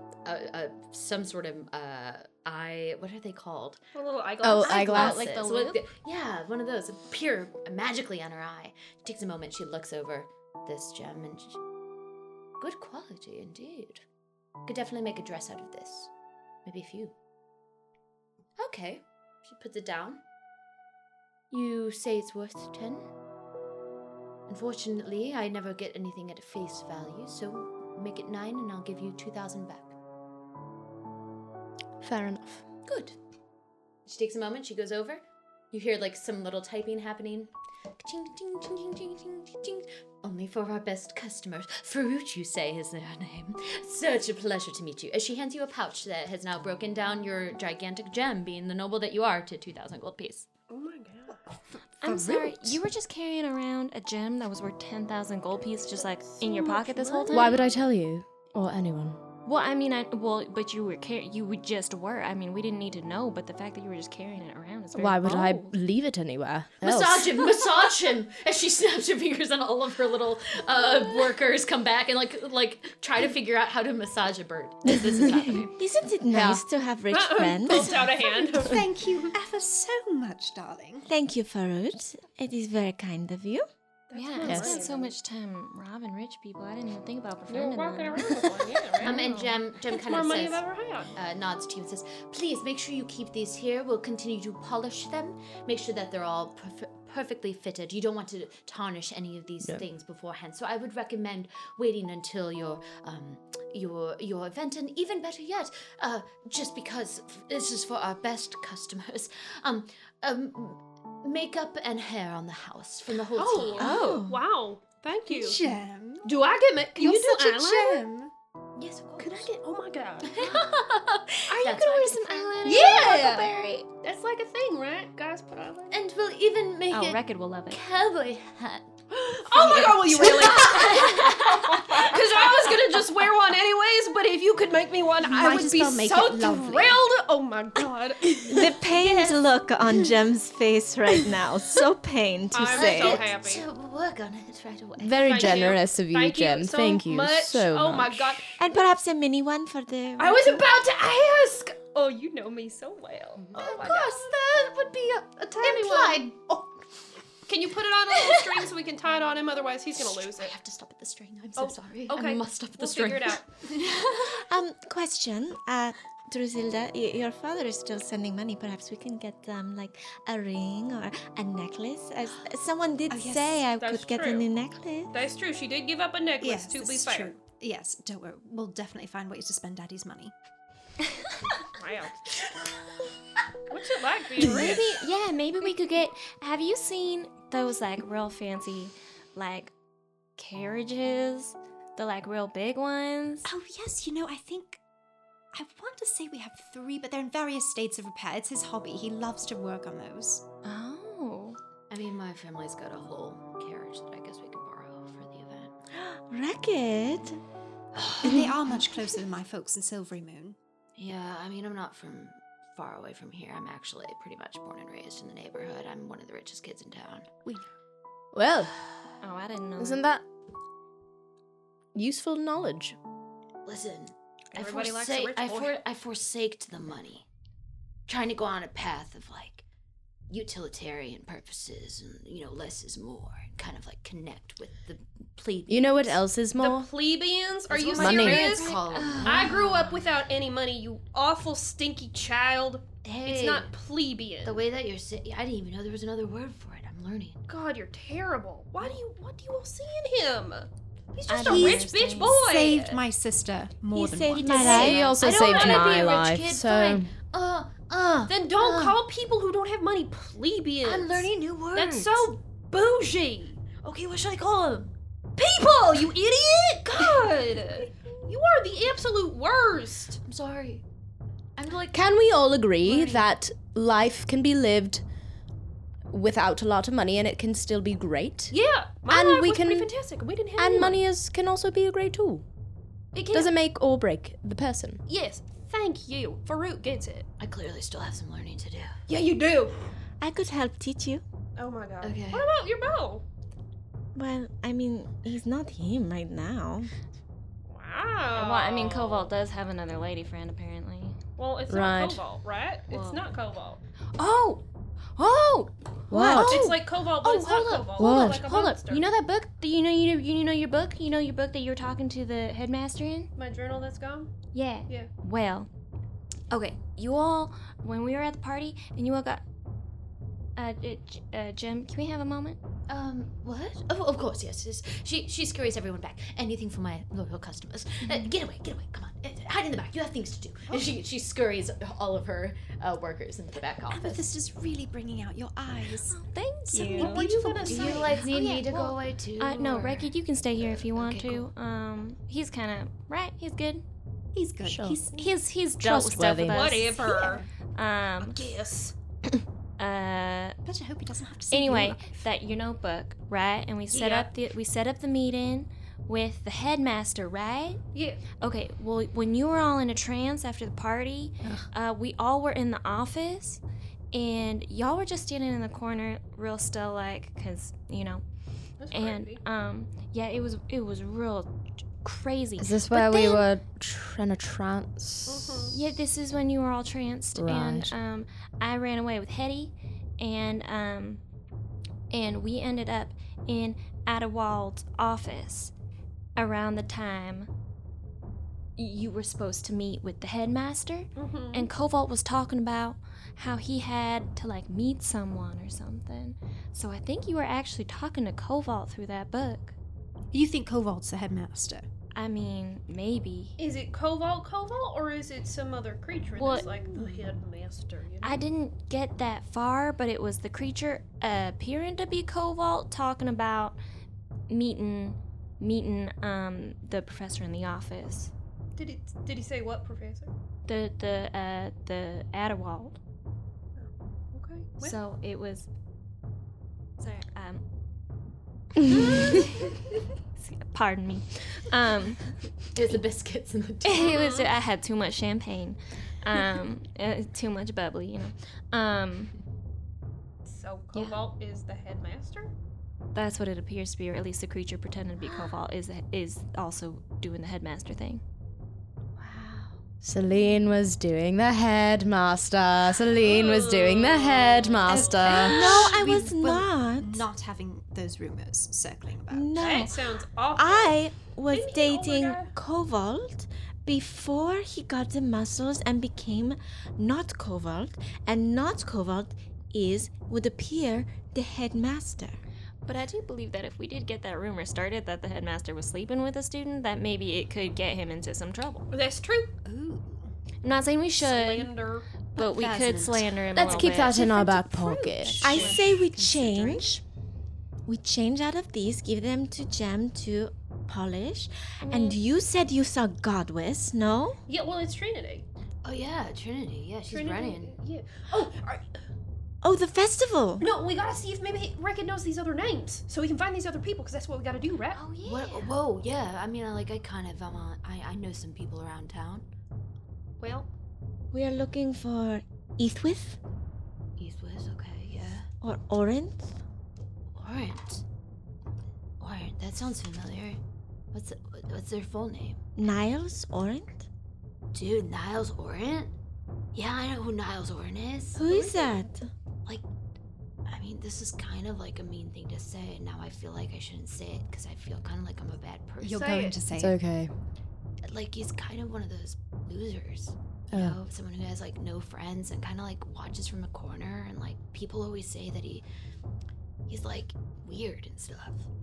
uh, uh, some sort of uh, eye. What are they called? a little eyeglass. Oh, eyeglasses. Like the yeah, one of those. Appear magically on her eye. She takes a moment. She looks over this gem and she, good quality indeed. Could definitely make a dress out of this. Maybe a few. Okay. She puts it down. You say it's worth ten. Unfortunately, I never get anything at face value, so make it nine, and I'll give you two thousand back. Fair enough. Good. She takes a moment, she goes over, You hear like some little typing happening. Ching, ching, ching, ching, ching, ching, ching, ching. Only for our best customers. Farouk, you say, is her name. Such a pleasure to meet you. As she hands you a pouch that has now broken down your gigantic gem, being the noble that you are, to 2,000 gold piece. I'm sorry, you were just carrying around a gem that was worth 10,000 gold piece just like in your pocket this whole time? Why would I tell you? Or anyone? Well, I mean, I well, but you were car- you would just were. I mean, we didn't need to know, but the fact that you were just carrying it around is very Why would I bold. leave it anywhere? else? Massage him, massage him! As she snaps her fingers and all of her little uh, workers come back and like like try to figure out how to massage a bird. This is happening. Isn't it nice to have rich friends? Pulls out a hand. Thank you ever so much, darling. Thank you, Farouk. It is very kind of you. Yeah, I spent so much time robbing rich people. I didn't even think about You were befriending walking them. around with one, yeah, right? Um, and Jem Jem kind More of money says, you've ever had. uh, nods to you and says, "Please make sure you keep these here. We'll continue to polish them. Make sure that they're all perf- perfectly fitted. You don't want to tarnish any of these things beforehand. So I would recommend waiting until your um, your your event, and even better yet, uh, just because f- this is for our best customers. Um, um, makeup and hair on the house from the whole Oh, team. Oh. wow. Thank you. Gem. Do I get ma- can You're you do such eyeliner? a gem. Yes, of course. Could I get oh my god. Are You could wear some eyeliner. Yeah. That's like a thing, right? Guys put eyeliner. And we'll even make Oh, it Record will love it. cowboy hat. Oh my god, will you really? Cause I was gonna just wear one anyways, but if you could make me one, I might would as be well make so it lovely. thrilled. Oh my god. The pained look on Jem's face right now. So pained to I'm say. so it. happy. To work on it right away. Very Thank you. generous of you, Thank Jem. you so Thank you much. so much. Oh my god. And perhaps a mini one for the. I was about to ask. Oh, you know me so well. Mm-hmm. Oh my god. that would be a, tiny one. Can you put it on a little string so we can tie it on him? Otherwise, he's gonna lose I it. have to stop at the string. I'm so Oh, sorry. okay. I must stop at the We'll string. figure it out. Um, question. Uh, Drusilda, y- your father is still sending money. Perhaps we can get um like a ring or a necklace. As someone did yes, say, I that's could get a true. new necklace. That's true. She did give up a necklace Yes, to be it's fair. true. Yes, don't worry. We'll definitely find ways to spend Daddy's money. Wow. What's it like being rich? Maybe, yeah, maybe we could get. Have you seen those like real fancy, like carriages? The like real big ones. Oh yes, you know I think I want to say we have three, but they're in various states of repair. It's his hobby. He loves to work on those. Oh, I mean, my family's got a whole carriage that I guess we could borrow for the event. Racket. And they are much closer than my folks in Silvery Moon. Yeah, I mean, I'm not from far away from here. I'm actually pretty much born and raised in the neighborhood. I'm one of the richest kids in town. Well, oh, I didn't know. isn't that useful knowledge? Listen, Everybody I, likes a forsake, rich I, boy. for- I forsaked the money, trying to go on a path of like utilitarian purposes and you know less is more and kind of like connect with the plebe. You know what else is The more? plebeians? Are you That's what my serious? parents call 'em. I grew up without any money, you awful stinky child. Hey, It's not plebeian. the way that you're saying. I didn't even know there was another word for it. I'm learning. God, you're terrible. Why do you what do you all see in him? He's I just a don't rich understand. bitch boy. Saved my sister more he than saved once. my life. He also I don't saved wanna my be a rich life, kid, so fine. Uh, uh. Then don't uh, call people who don't have money plebeians. I'm learning new words. That's so bougie. Okay, what should I call him? People, you idiot! God! you are the absolute worst! I'm sorry. I'm like. can we all agree that life can be lived without a lot of money and it can still be great? Yeah, my And life we was pretty can- fantastic. We didn't have any And money is can also be a great tool. It can, Doesn't make or break the person. Yes, thank you. Farouk gets it. I clearly still have some learning to do. Yeah, you do. I could help teach you. Oh my god. Okay. What about your bow? Well, I mean, he's not him right now. Wow. Well, I mean, Cobalt does have another lady friend apparently. Well, it's Right. not cobalt, right? It's Well- not cobalt. Oh! Oh! What? It's like cobalt, but Oh, it's not hold up, cobalt. hold It's up, like a Hold up, monster. you know that book? that You know you you know your book? You know your book that you were talking to the headmaster in? my journal that's gone? Yeah. Yeah. Well, okay. You all, when we were at the party, and you all got. Uh, uh, J- uh, Jim, can we have a moment? Um, what? Oh, of course, yes. yes. She she scurries everyone back. Anything for my loyal customers. Uh, get away, get away, come on. Uh, hide in the back. You have things to do." And she she scurries all of her uh, workers into the back office. Amethyst is really bringing out your eyes. Thank you. What are you gonna do? You like need me to go away too? Uh, no, or- Reggie, you can stay here if you want Okay, to. Um, he's kind of right. He's good. He's good. Sure. He's He's he's dealt with stuff with us. Whatever. Um, Yes. uh, but I hope he doesn't have to see anyway, that your notebook, right? And we set Yeah. up the we set up the meeting with the headmaster, right? Yeah. Okay. Well, when you were all in a trance after the party, uh, we all were in the office, and y'all were just standing in the corner, real still, like, cause you know, That's and creepy. um, yeah, it was it was real crazy. Is this where But we then- were tr- in a trance? Yeah, this is when you were all tranced, and Right. um, I ran away with Hetty, and um, and we ended up in Adewald's office around the time you were supposed to meet with the headmaster, Mhm. and Cobalt was talking about how he had to like meet someone or something. So I think you were actually talking to Cobalt through that book. You think Kovalt's the headmaster? I mean, maybe. Is it Koval Koval or is it some other creature Well- that's like the headmaster? You know? I didn't get that far, but it was the creature appearing to be Cobalt talking about meeting meeting um the professor in the office. did he did he say what professor? The the uh the Adderwald. Okay. Well, So it was Sorry, um pardon me. Um There's the biscuits and the tea. it was I had too much champagne. Um uh, too much bubbly, you know. Um so yeah. Koval is the headmaster. That's what it appears to be, or at least the creature pretending to be Koval is is also doing the headmaster thing. Celine was doing the headmaster. Celine was doing the headmaster. No, I We was will not. Not having those rumors circling about. No. That sounds awful. I was Didn't he dating order- Kovold before he got the muscles and became not Kovold, and not Kovold is would appear the headmaster. But I do believe that if we did get that rumor started that the headmaster was sleeping with a student, that maybe it could get him into some trouble. That's true. Ooh. I'm not saying we should, Slander. but we could Pheasant. slander him. a Let's little keep bit. that in our back pocket. I Sure. say we Considering- change. We change out of these, give them to Gem to polish. And you said you saw Godwis, no? Yeah. Well, it's Trinity. Oh yeah, Trinity. Yeah, she's Trinity. running. Yeah. Oh, are, Oh, the festival. no. We gotta see if maybe Reckon knows these other names, so we can find these other people, because that's what we gotta do, right? Oh yeah. What? Whoa, yeah. I mean, I like I kind of um, uh, I I know some people around town. Well, We are looking for Ethwith East West, okay, yeah. or Orinth. Orant. Orant. That sounds familiar. What's what's their full name? Niles Orinth? Dude, Niles Orant. Yeah, I know who Niles Orant is. Who is that? I mean, this is kind of like a mean thing to say, and now I feel like I shouldn't say it because I feel kind of like I'm a bad person. You're Say going it. to say It's it. okay. Like he's kind of one of those losers. You Oh. know, someone who has like no friends and kind of like watches from a corner, and like people always say that he, he's like weird and stuff.